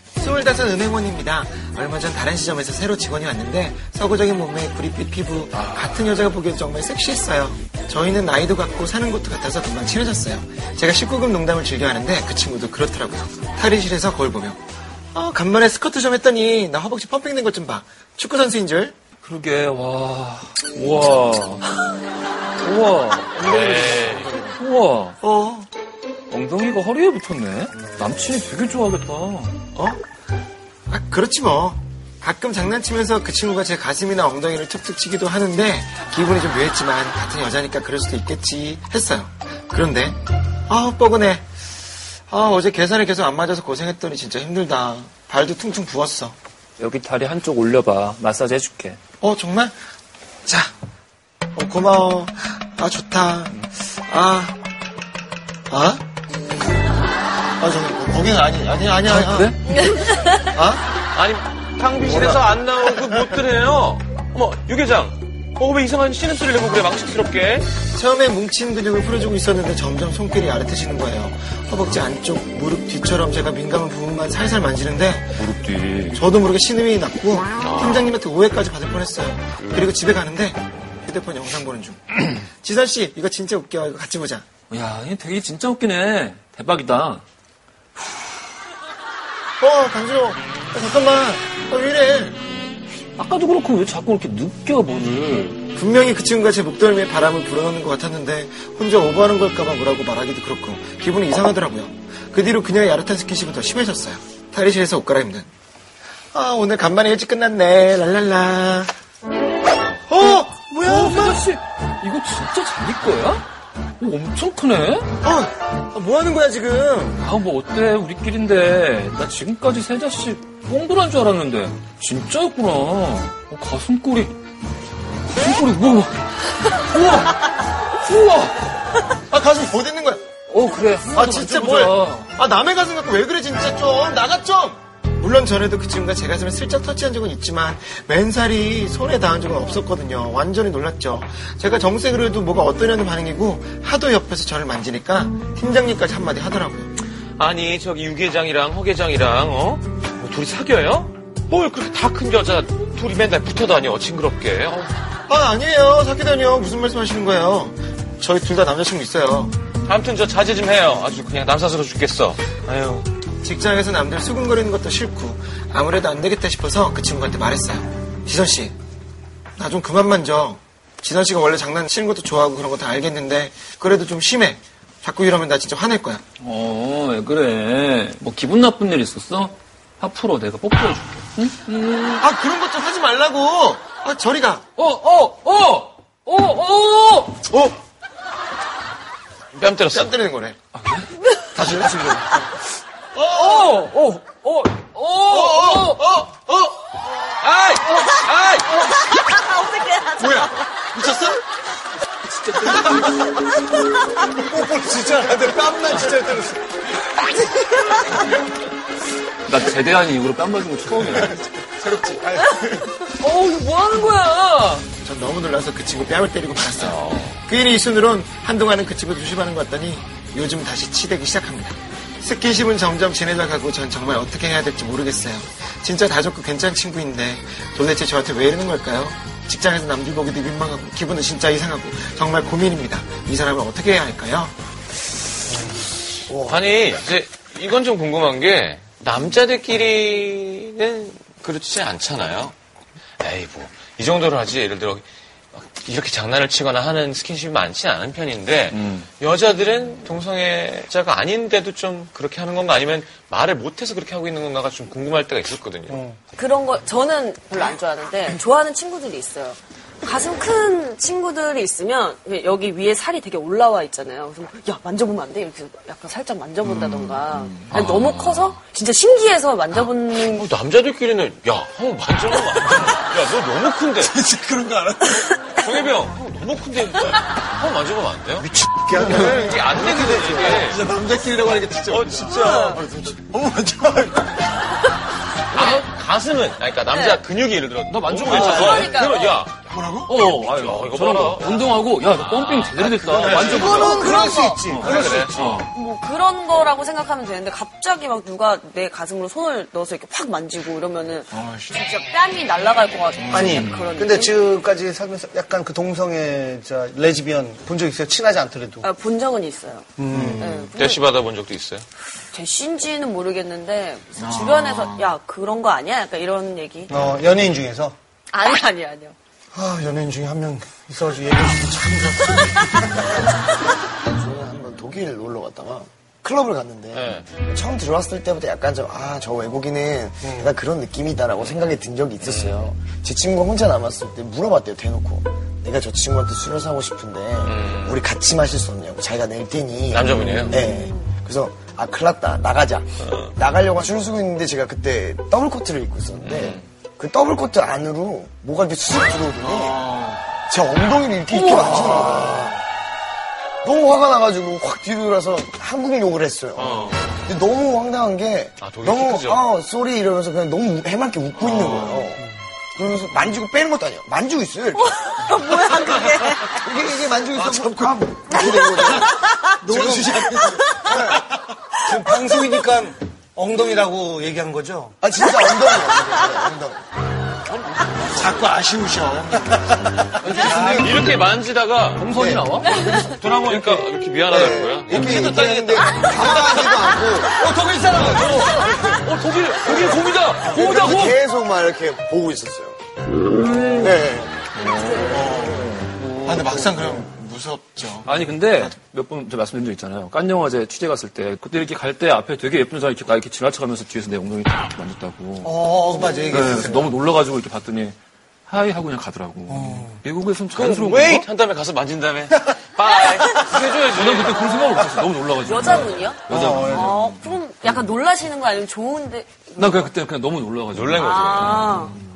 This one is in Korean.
스물다섯 은행원입니다. 얼마 전 다른 시점에서 새로 직원이 왔는데 서구적인 몸매, 구릿빛 피부, 같은 여자가 보기엔 정말 섹시했어요. 저희는 나이도 같고 사는 곳도 같아서 금방 친해졌어요. 제가 19금 농담을 즐겨 하는데 그 친구도 그렇더라고요. 탈의실에서 거울 보며 아, 간만에 스쿼트 좀 했더니 나 허벅지 펌핑된 것 좀 봐. 축구 선수인 줄. 그러게, 와. 우와. 우와. 우와. 어, 엉덩이가 허리에 붙었네. 남친이 되게 좋아하겠다. 어? 아, 그렇지 뭐. 가끔 장난치면서 그 친구가 제 가슴이나 엉덩이를 툭툭 치기도 하는데 기분이 좀 묘했지만 같은 여자니까 그럴 수도 있겠지 했어요. 그런데 아 뻐근해. 아 어제 계산이 계속 안 맞아서 고생했더니 진짜 힘들다. 발도 퉁퉁 부었어. 여기 다리 한쪽 올려봐. 마사지 해줄게. 어 정말? 자. 어, 고마워. 아 좋다. 아. 아? 아 저기 뭐 거긴 아니 아니 아니 아니. 그래? 아? 아니 탕비실에서 안 나오고 못 드네요. 어머 유계장. 어 왜 이상한 신음 소리를 내고 그래 망식스럽게. 처음에 뭉친 근육을 풀어주고 있었는데 점점 손길이 아래트시는 거예요. 허벅지 안쪽, 무릎 뒤처럼 제가 민감한 부분만 살살 만지는데 무릎 뒤. 저도 모르게 신음이 났고 팀장님한테 오해까지 받을 뻔했어요. 그리고 집에 가는데 휴대폰 영상 보는 중. 지선 씨, 이거 진짜 웃겨. 이거 같이 보자. 야, 얘 되게 진짜 웃기네. 대박이다. 어, 강준호. 야, 잠깐만. 어, 왜 이래? 아까도 그렇고 왜 자꾸 이렇게 느껴, 뭐를. 분명히 그 친구가 제 목덜미에 바람을 불어넣는 것 같았는데 혼자 오버하는 걸까봐 뭐라고 말하기도 그렇고 기분이 이상하더라고요. 그 뒤로 그녀의 야릇한 스킨십은 더 심해졌어요. 탈의실에서 옷 갈아입는. 아 오늘 간만에 일찍 끝났네. 랄랄라. 어 뭐야 엄마? 씨, 이거 진짜 자기 거야? 오, 엄청 크네? 어, 뭐 하는 거야 지금? 아, 뭐 어때, 우리끼린데. 나 지금까지 세자씨 뽕돌한 줄 알았는데. 진짜였구나. 어, 가슴골이. 가슴골이, 우와. 우와. 우와. 아 가슴 뭐 되는 거야? 어, 그래. 한번 아 더 진짜 만져보자. 뭐야? 아 남의 가슴 갖고 왜 그래 진짜 좀 나가 좀. 물론 전에도 그 친구가 제 가슴을 슬쩍 터치한 적은 있지만 맨살이 손에 닿은 적은 없었거든요. 완전히 놀랐죠. 제가 정색을 해도 뭐가 어떠냐는 반응이고 하도 옆에서 저를 만지니까 팀장님까지 한마디 하더라고요. 아니 저기 유계장이랑 허계장이랑 어? 뭐 둘이 사겨요? 뭘 그렇게 다 큰 여자 둘이 맨날 붙어 다녀 징그럽게. 어. 아 아니에요 사귀다니요 무슨 말씀하시는 거예요? 저희 둘 다 남자친구 있어요. 아무튼 저 자제 좀 해요. 아주 그냥 남사스러 죽겠어. 아유. 직장에서 남들 수근거리는 것도 싫고 아무래도 안 되겠다 싶어서 그 친구한테 말했어요. 지선 씨, 나 좀 그만 만져. 지선 씨가 원래 장난치는 것도 좋아하고 그런 거 다 알겠는데 그래도 좀 심해. 자꾸 이러면 나 진짜 화낼 거야. 어, 왜 그래. 뭐 기분 나쁜 일 있었어? 앞으로 내가 뽀뽀해줄게. 아 그런 것 좀 하지 말라고. 아 저리 가. 어, 어, 어! 어, 어! 어? 뺨 때렸어. 뺨 때리는 거래. 다시 해 친구. 어, 어, 어, 어, 어, 어, 아이! 아이! 뭐야? 미쳤어? 뽀뽀를 진짜 안 돼. 뺨만 진짜 때렸어. 나 제대한 이후로 뺨 맞은 거 처음이야. 새롭지. 아유. 어, 이거 뭐 하는 거야? 전 너무 놀라서 그 친구 뺨을 때리고 말았어요. 그 일이 이순으론 한동안은 그 친구 조심하는 것 같더니 요즘 다시 치대기 시작합니다. 스킨십은 점점 진해져가고 전 정말 어떻게 해야 될지 모르겠어요. 진짜 다 좋고 괜찮은 친구인데 도대체 저한테 왜 이러는 걸까요? 직장에서 남들 보기도 민망하고 기분은 진짜 이상하고 정말 고민입니다. 이 사람을 어떻게 해야 할까요? 아니 이제 이건 좀 궁금한 게 남자들끼리는 그렇지 않잖아요. 에이 뭐 이 정도로 하지 예를 들어 이렇게 장난을 치거나 하는 스킨십이 많지 않은 편인데 음. 여자들은 동성애자가 아닌데도 좀 그렇게 하는 건가 아니면 말을 못해서 그렇게 하고 있는 건가가 좀 궁금할 때가 있었거든요. 어. 그런 거 저는 별로 안 좋아하는데 좋아하는 친구들이 있어요. 가슴 큰 친구들이 있으면 왜 여기 위에 살이 되게 올라와 있잖아요. 그래서 막, 야 만져보면 안 돼? 이렇게 약간 살짝 만져본다던가 아니, 너무 커서 진짜 신기해서 만져보는 뭐 남자들끼리는 야 한번 만져봐. 야너 너무 큰데. 진짜 그런 거 알아? 정혜병 형 너무 큰데 한번 만져보면 안 돼요? 미친 야, 이게 안 되거든 이게. 진짜 아, 남자끼리라고 하니까 진짜. 어 진짜. 어머, 정말. 아, 가슴은, 아니, 그러니까 남자 네. 근육이 예를 들어. 나 만져봐. 몸을 외쳐서. 아, 그러니까요. 그러면 야, 어, 어, 아, 야, 이거 저런 봐라. 거. 네. 어, 운동하고, 야, 나 펌핑 제대로 됐다. 만져보자. 그거는 그럴 수 거. 있지. 그래, 그래. 어. 뭐 그런 거라고 생각하면 되는데 갑자기 막 누가 내 가슴으로 손을 넣어서 이렇게 확 만지고 이러면은 진짜 뺨이 날아갈 것 같은 아니, 그런 음. 근데 느낌? 지금까지 살면서 약간 그 동성애자, 레즈비언 본 적 있어요? 친하지 않더라도. 아, 본 적은 있어요. 음. 대시 받아본 적도 있어요. 대신지는 모르겠는데 주변에서 야 그런 거 아니야? 약간 이런 얘기. 어, 연예인 중에서. 아니 아니 아니요. 아, 연예인 중에 한 명 있어가지고 얘기해주면 참 좋았어. 저는 한번 독일 놀러 갔다가 클럽을 갔는데 처음 들어왔을 때부터 약간 좀 아 저 외국인은 네. 약간 그런 느낌이다라고 생각이 든 적이 있었어요. 제 친구가 혼자 남았을 때 물어봤대요 대놓고 내가 저 친구한테 술을 사고 싶은데 우리 같이 마실 수 없냐고 자기가 낼 테니 남자분이에요? 어. 네. 그래서 아 큰일 났다 나가자 나가려고 줄을 서고 있는데 제가 그때 더블 코트를 입고 있었는데 음. 그 더블 코트 안으로 뭐가 이렇게 수직 들어오더니 아. 제 엉덩이를 이렇게 이렇게 만지는 거예요. 너무 화가 나가지고 확 뒤로 돌아서 한국 욕을 했어요. 근데 너무 황당한 게 아, 독일 너무 시크죠. 아 쏘리 이러면서 그냥 너무 해맑게 웃고 있는 어. 거예요. 그러면서 만지고 빼는 것도 아니야. 만지고 있어요. 이렇게. 뭐야 그게? 이게 이게 만지고 있어. 아, 참, 이렇게 되는 거죠. 네. 지금, 지금 방송이니까 엉덩이라고 얘기한 거죠? 아 진짜 엉덩이야. 엉덩이. 자꾸 아쉬우셔. 이렇게 만지다가 동선이 나와? 돌아보니까 이렇게 미안하다는 거야. 네. 이렇게 얘기하는데 당황하지도 않고 어, 독일 사람! 어, 어, 독일, 독일 곰이다! 곰이다, 그래서 곰! 계속 막 이렇게 보고 있었어요. 네. 아, 근데 막상 그럼 무섭죠. 아니, 근데 몇 번 말씀드린 적 있잖아요. 깐영화제 취재 갔을 때, 그때 이렇게 갈 때 앞에 되게 예쁜 사람 이렇게 나 이렇게 지나쳐가면서 뒤에서 내 엉덩이 딱 이렇게 만졌다고. 어, 맞아, 네, 얘기했어요. 그래서 너무 놀라가지고 이렇게 봤더니, 하이 하고 그냥 가더라고. 미국에선 자연스러운 거. 어. 웨이트! 뭐 한 다음에 가서 만진 다음에, 빠이! 해줘야지. 예. 저는 그때 그런 생각을 못했어. 너무 놀라가지고. 여자분이요? 여자분. 어, 그럼 약간 놀라시는 거 아니면 좋은데? 나 그냥 그때 그냥 너무 놀라가지고. 놀란 거지. 아,